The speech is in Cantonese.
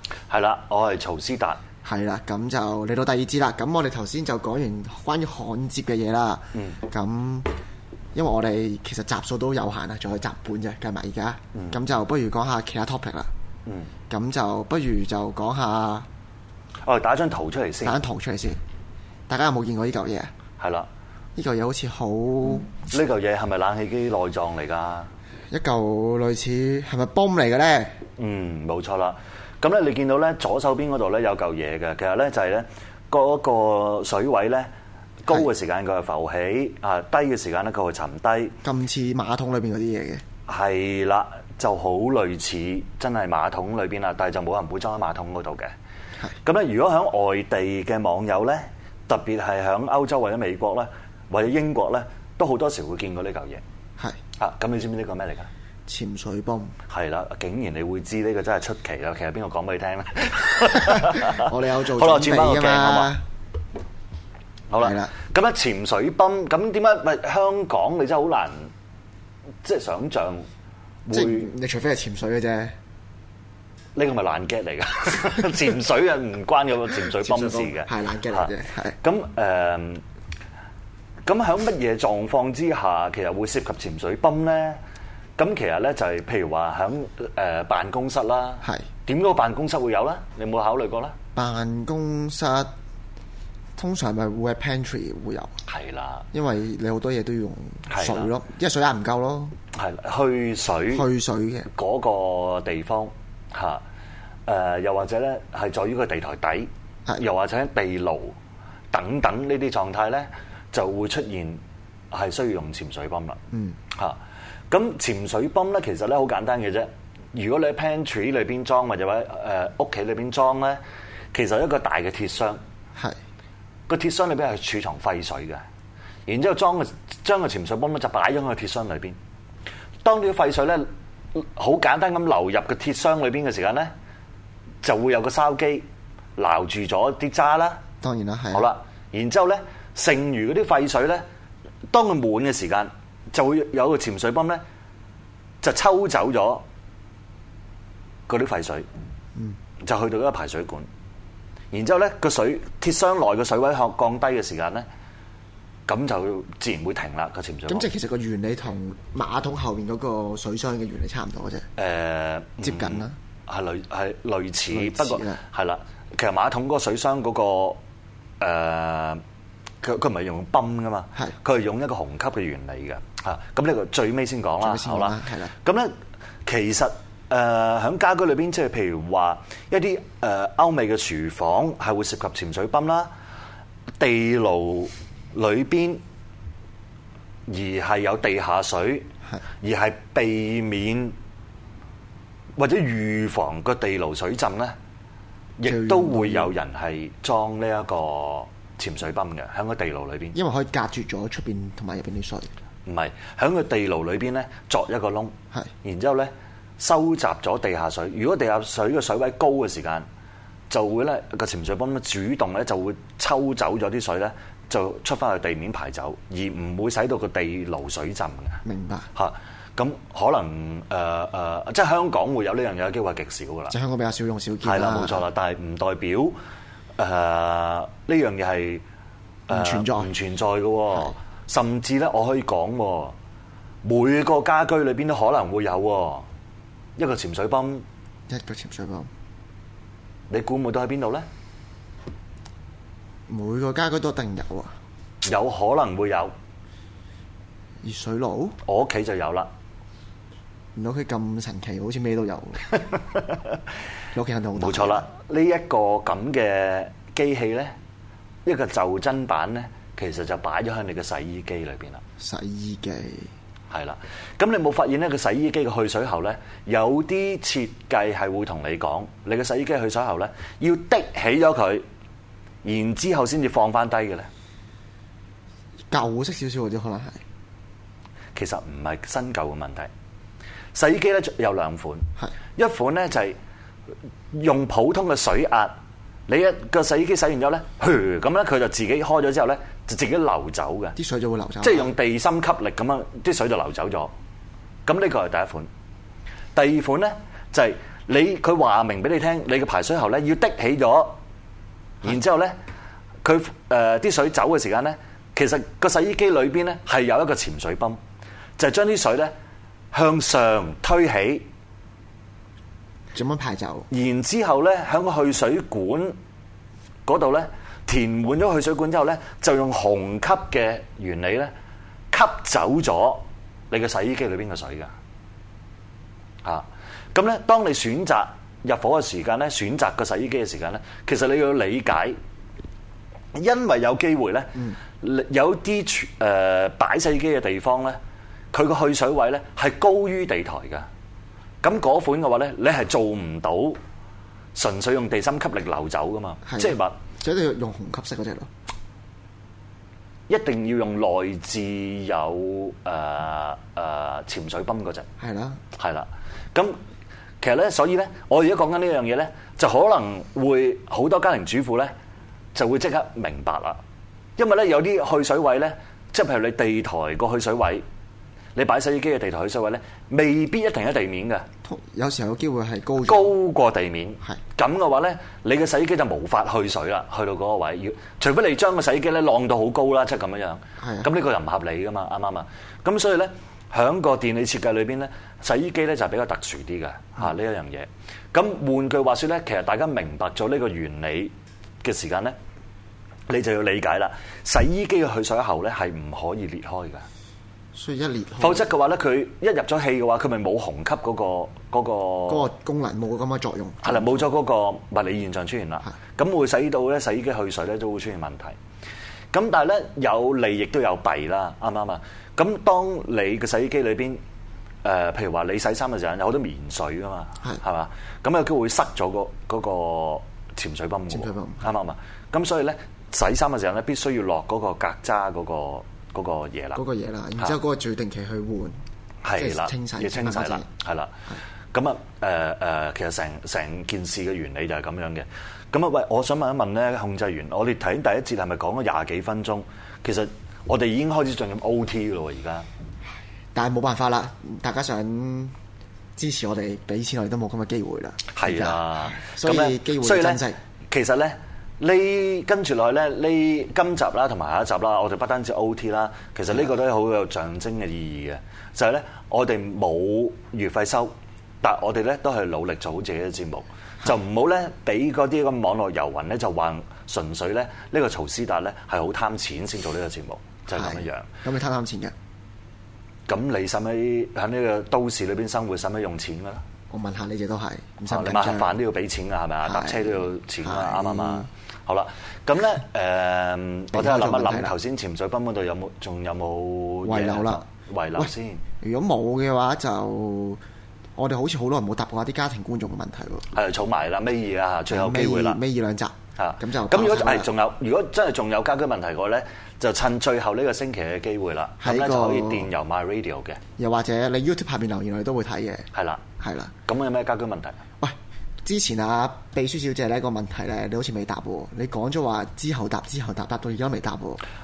係啦，我係曹思達，係啦，咁就嚟到第二節啦。咁我哋頭先就講完關於焊接嘅嘢啦。咁、因為我哋其實集數都有限啦，啊仲有集本啫，計埋而家。咁、就不如講下其他 topic 啦。嗯，咁就不如就講下我哋打張圖出嚟先打，張圖出嚟先。大家有冇見過呢嚿嘢啊？係啦，呢嚿嘢好似好呢嚿嘢係咪冷氣機內臟嚟㗎？一嚿類似係咪 bom 嚟嘅呢？嗯，冇錯啦。咁咧，你見到咧左手邊嗰度咧有嚿嘢嘅，其實咧就係咧嗰個水位咧高嘅時間佢係浮起，啊低嘅時間咧佢會沉低，咁似馬桶裏邊嗰啲嘢嘅。係啦，就好類似真係馬桶裏邊啦，但係就冇人會裝喺馬桶嗰度嘅。咁咧，如果喺外地嘅網友咧，特別係喺歐洲或者美國咧，或者英國咧，都好多時會見過呢嚿嘢。係啊，咁你知唔知呢個咩嚟㗎？潛水泵。係啦，竟然你會知呢個真係出奇啦！其實邊個講俾你聽 咧？ 我哋有做好啦我準轉翻個備噶鏡好嘛嘛？好係啦啦，咁咧潛水泵，咁點解咪香港你真係好難即係想像即會係你除非係潛水嘅啫，呢個咪爛 get 嚟㗎？ 潛水啊，唔關嗰個潛水泵事嘅，係冷機嚟啫，係咁誒，呃咁喺乜嘢狀況之下，其實會涉及潛水泵咧？咁其實咧就係、譬如話喺誒辦公室啦，係點解個辦公室會有啦？你有冇考慮過啦？辦公室通常咪會喺 pantry 會有，係啦，因為你好多嘢都要用水係嗯咯，因為水壓唔夠咯，係啦，去水去水嘅嗰個地方嚇，誒、又或者咧係在於個地台底係，又或者地牢等等呢啲狀態咧，就會出現係需要用潛水泵啦。嗯，嚇，咁潛水泵咧其實咧好簡單嘅啫。如果你喺 pantry 裏邊裝，或者喺誒屋企裏邊裝咧，其實一個大嘅鐵箱。係個鐵箱裏邊係儲藏廢水嘅，然之後裝個將個潛水泵咧就擺咗喺個鐵箱裏邊。當呢啲廢水咧好簡單咁流入個鐵箱裏邊嘅時間咧，就會有個筲箕撈住咗啲渣啦。當然啦，係好啦，然之後咧剩餘嗰啲廢水咧，當佢滿嘅時間就會有個潛水泵咧就抽走咗嗰啲廢水，就去到一個排水管。然之後咧個水鐵箱內嘅水位降降低嘅時間咧，咁就自然會停啦個潛水咁泵。即係其實個原理同馬桶後面嗰個水箱嘅原理差唔多嘅啫，誒接近嗯啦，係類係類似，類似不過啦係啦。其實馬桶嗰個水箱嗰、個誒佢佢唔係用泵噶嘛，係佢係用一個虹吸嘅原理嘅嚇。咁呢個最尾先講最啦尾，先講好啦啦，係啦。咁咧其實誒喺、家居裏邊，即係譬如話一啲誒、呃、歐美嘅廚房係會涉及潛水泵啦，地牢裏邊而係有地下水，而係避免或者預防個地牢水浸咧，亦都會有人係裝呢一個潛水泵嘅喺個地牢裏邊，因為可以隔絕咗出邊同埋入邊啲水，唔係喺個地牢裏邊咧作一個窿係，然之後咧收集咗地下水。如果地下水嘅水位高嘅時間，就會咧個潛水泵咧主動咧就會抽走咗啲水咧，就出翻去地面排走，而唔會使到個地牢水浸嘅。明白？嚇。咁可能誒誒、呃呃即係香港會有呢樣嘢嘅機會係極少噶啦即，係香港比較少用少見係啦，冇錯，啦。但係唔代表誒呢樣嘢係呃唔存在唔存在嘅喎。甚至咧，我可以講喎，每個家居裏邊都可能會有喎一個潛水泵，一個潛水泵。你估唔估到喺邊度咧？每個家居都一定有啊，有可能會有，熱水爐，我屋企就有啦。唔到佢咁神奇，好似咩 都有。你屋企肯定好大冇錯啦，，呢一個咁嘅機器咧，一個袖珍版咧，其實就擺咗喺你嘅洗衣機裏邊啦，洗衣機係啦。咁你有冇發現咧？個洗衣機嘅去水喉咧，有啲設計係會同你講，你嘅洗衣機去水喉咧，要滴起咗佢，然之後先至放翻低嘅咧。舊式少少嗰啲可能係其實唔係新舊嘅問題。洗衣機咧有兩款，係一款咧就係用普通嘅水壓，你一個洗衣機洗完之後咧，噓咁咧佢就自己開咗之後咧，就自己流走嘅，啲水就會流走，啊即係用地心吸力咁樣，啲水就流走咗。咁呢個係第一款，第二款咧就係、你佢話明俾你聽，你嘅排水喉咧要滴起咗，然之後咧佢誒啲水走嘅時間咧，其實個洗衣機裏邊咧係有一個潛水泵，就係將啲水咧向上推起。點樣排走？然之後咧，喺個去水管嗰度咧，填滿咗去水管之後咧，就用虹吸嘅原理咧，吸走咗你嘅洗衣機裏邊嘅水㗎。啊，咁咧，當你選擇入伙嘅時間咧，選擇個洗衣機嘅時間咧，其實你要理解，因為有機會咧，有啲廚誒擺洗衣機嘅地方咧，佢個去水位咧係高於地台㗎。咁嗰款嘅話咧，你係做唔到純粹用地心吸力流走噶嘛？係即係話就一定要用紅吸式嗰只咯。一定要用內置有誒誒、呃呃潛水泵嗰只，係啦，係啦。咁其實咧，所以咧，我而家講緊呢樣嘢咧，就可能會好多家庭主婦咧就會即刻明白啦。因為咧有啲去水位咧，即係譬如你地台個去水位，你擺洗衣機嘅地台去水位咧，未必一定喺地面嘅。通有時候有機會係高咗高過地面係，咁嘅話咧，你嘅洗衣機就無法去水啦，去到嗰個位，要除非你將個洗衣機咧晾到好高啦，即係咁樣樣係啊。咁呢個又唔合理噶嘛，啱唔啱啊？咁所以咧，喺個電理設計裏邊咧，洗衣機咧就係比較特殊啲嘅嗯嚇呢一樣嘢。咁換句話說咧，其實大家明白咗呢個原理嘅時間咧，你就要理解啦。洗衣機嘅去水喉咧係唔可以裂開嘅。嗯所以一裂開否則嘅話咧，佢一入咗氣嘅話，佢咪冇虹吸嗰、個嗰、個嗰個功能冇咁嘅作用。係啦，冇咗嗰個物理現象出現啦，咁會使到咧洗衣機去水咧都會出現問題。咁但係咧有利亦都有弊啦，啱唔啱啊？咁當你嘅洗衣機裏邊誒，譬如話你洗衫嘅時候有好多棉絮噶嘛，係係嘛？咁有機會塞咗個嗰個潛水泵㗎喎，潛水泵啱唔啱啊？咁所以咧洗衫嘅時候咧，必須要落嗰個隔渣嗰個嗰個嘢啦，嗰個嘢啦，然之後嗰個最定期去換，即係啦，係清洗，要清洗啦，係啦。咁啊，誒、誒，其實成成件事嘅原理就係咁樣嘅。咁啊，喂，我想問一問咧，控制員，我哋睇第一節係咪講咗廿幾分鐘？其實我哋已經開始進入 O T 咯喎，而家但係冇辦法啦，大家想支持我哋俾錢，我哋都冇咁嘅機會啦。係啊，所咁以咧機所會以要咧珍惜。其實咧。呢跟住落去咧，呢今集啦，同埋下一集啦，我哋不單止 O T 啦，其啊實呢個都好有象徵嘅意義嘅，就係咧，我哋冇月費收，但我哋咧都係努力做好自己嘅節目，就唔好咧俾嗰啲咁網絡遊魂咧就話純粹咧呢個曹思達咧係好貪錢先做呢個節目，就係咁樣樣。係咁你貪唔貪錢嘅？咁你使唔使喺呢個都市裏邊生活，使唔使用錢㗎啦？我問下你哋都係，唔使啊咁你緊買盒張。飯都要俾錢㗎，係咪啊？係搭車都要錢啊，係啱唔啱啊？好啦，咁咧誒，我睇下避開咗諗一問題諗啦頭先潛水泵嗰度有冇仲有冇嘢啊遺留啦，遺留喂先。如果冇嘅話，就我哋好似好耐冇答過啲家庭觀眾嘅問題喎。係儲埋啦，尾二啊，最後機會啦尾。尾二兩集，啊咁就咁如爆果晒啦係仲有，如果真係仲有家居問題嘅話咧，就趁最後呢個星期嘅機會啦，咁喺咧就可以個電郵 My Radio 嘅，又或者你 YouTube 下面留言，我哋都會睇嘅。係啦。係啦，咁有咩家居問題？喂，之前啊秘書小姐呢個問題咧，你好似未答喎。你講咗話之後答，之後答，答到而家都未答喎。